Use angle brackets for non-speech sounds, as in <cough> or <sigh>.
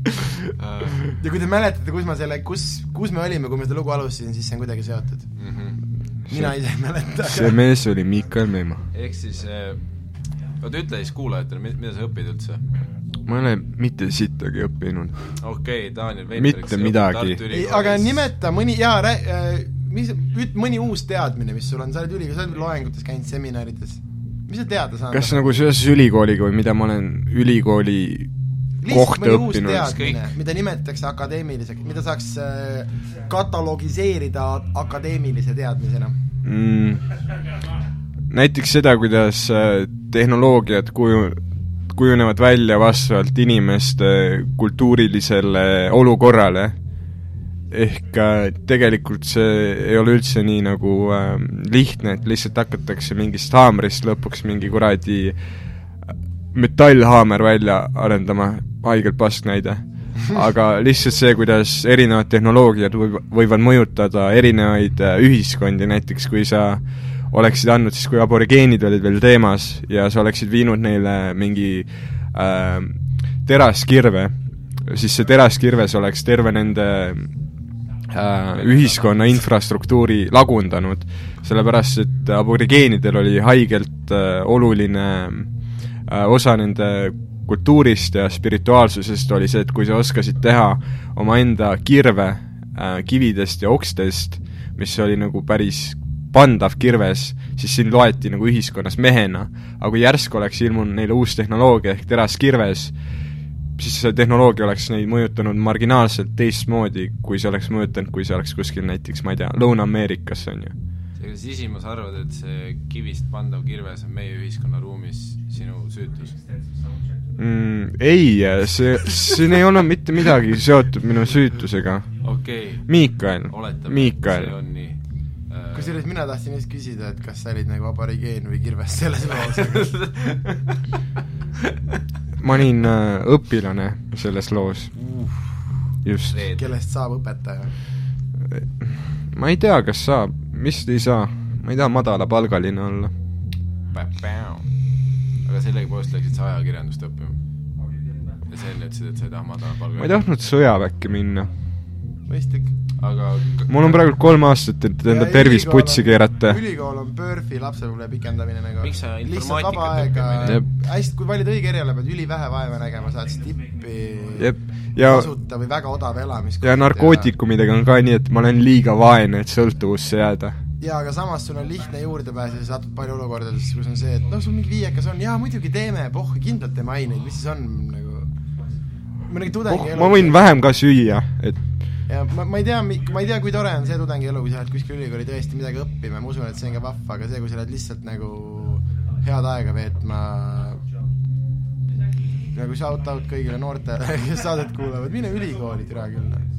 vastu . ja kui te mäletate , kus ma selle , kus , kus me olime , kui ma seda lugu alustasin , siis see on kuidagi seotud . mhm. mina ise ei mäleta . see mees oli Miikal Meemaa . ehk siis eh, oota , ütle siis kuulajatele , mida sa õpid üldse ? ma ei ole mitte sittagi õppinud . okei okay, , Daniel Veider . Mitte midagi. ei , aga . nimeta mõni , jaa , rää- , mis , üt- , mõni uus teadmine , mis sul on , sa oled üli , sa oled loengutes käinud , seminarides , mis sa teada saanud kas nagu seoses ülikooliga või mida ma olen ülikooli lihtsalt kohta mõni uus õppinud ? teadmine ükskõik. , mida nimetatakse akadeemiliseks , mida saaks äh, katalogiseerida akadeemilise teadmisena . mm, . näiteks seda , kuidas äh, tehnoloogiad kuju- , kujunevad välja vastavalt inimeste kultuurilisele olukorrale . ehk äh, tegelikult see ei ole üldse nii nagu äh, lihtne , et lihtsalt hakatakse mingist haamrist lõpuks mingi kuradi metallhaamer välja arendama , haigelt pask näide . aga lihtsalt see , kuidas erinevad tehnoloogiad või- võivad mõjutada erinevaid äh, ühiskondi , näiteks kui sa oleksid andnud siis , kui aborigeenid olid veel teemas ja sa oleksid viinud neile mingi äh, teraskirve , siis see teraskirves oleks terve nende äh, ühiskonna infrastruktuuri lagundanud , sellepärast et aborigeenidel oli haigelt äh, oluline äh, osa nende kultuurist ja spirituaalsusest oli see , et kui sa oskasid teha omaenda kirve äh, kividest ja okstest , mis oli nagu päris pandav kirves , siis sind loeti nagu ühiskonnas mehena . aga kui järsku oleks ilmunud neile uus tehnoloogia ehk teraskirves , siis see tehnoloogia oleks neid mõjutanud marginaalselt teistmoodi , kui see oleks mõjutanud , kui see oleks kuskil näiteks , ma ei tea , Lõuna-Ameerikas on ju . ega sa sisimas arvad , et see kivist pandav kirves on meie ühiskonnaruumis sinu süütus ? mm, . ei , see , siin ei olnud mitte midagi seotud minu süütusega . okei okay. , Miikael , oletame , et see Miikael , on nii . Äh, kusjuures mina tahtsin just küsida , et kas sa olid nagu aborigeen või kirves <laughs> selles loos . ma olin äh, õpilane selles loos . just . Reede. kellest saab õpetaja ? ma ei tea , kas saab , vist ei saa , ma ei taha madalapalgaline olla . aga sellegipoolest läksid sa ajakirjandust õppima . ja sa enne ütlesid , et sa ei taha madala palga . ma ei . tahtnud sõjaväkke minna . mõistlik . aga mul on praegu kolm aastat , et enda tervis putsi keerata . ülikool on PÖRFi lapsepõlve pikendamine nagu . Miks sa lihtsalt informaatikat vaba aega õppima ei lähe? , hästi , kui valid õige eriala , pead ülivähe vaeva nägema , saad stippi jep , ja , tasuta või väga odava elamiskoht . ja narkootikumidega on ka nii , et ma olen liiga vaene , et sõltuvusse jääda . jaa , aga samas sul on lihtne juurdepääs ja sa satud palju olukordadesse , kus on see , et noh , sul mingi viiekas on , jaa muidugi teeme , pohh , kindlalt teeme aineid , mis siis on nagu mõnegi oh tudengi , ma võin vähem ka süüa , et ja ma , ma ei tea , ma ei tea , kui tore on see tudengielu , kui sa lähed kuskil ülikooli tõesti midagi õppima , ma usun , et see on ka vahva , aga see , kui sa lähed lihtsalt nagu head aega veetma , nagu shout out kõigile noortele , <laughs> kes saadet kuulavad , mine ülikooli , türa küll noh.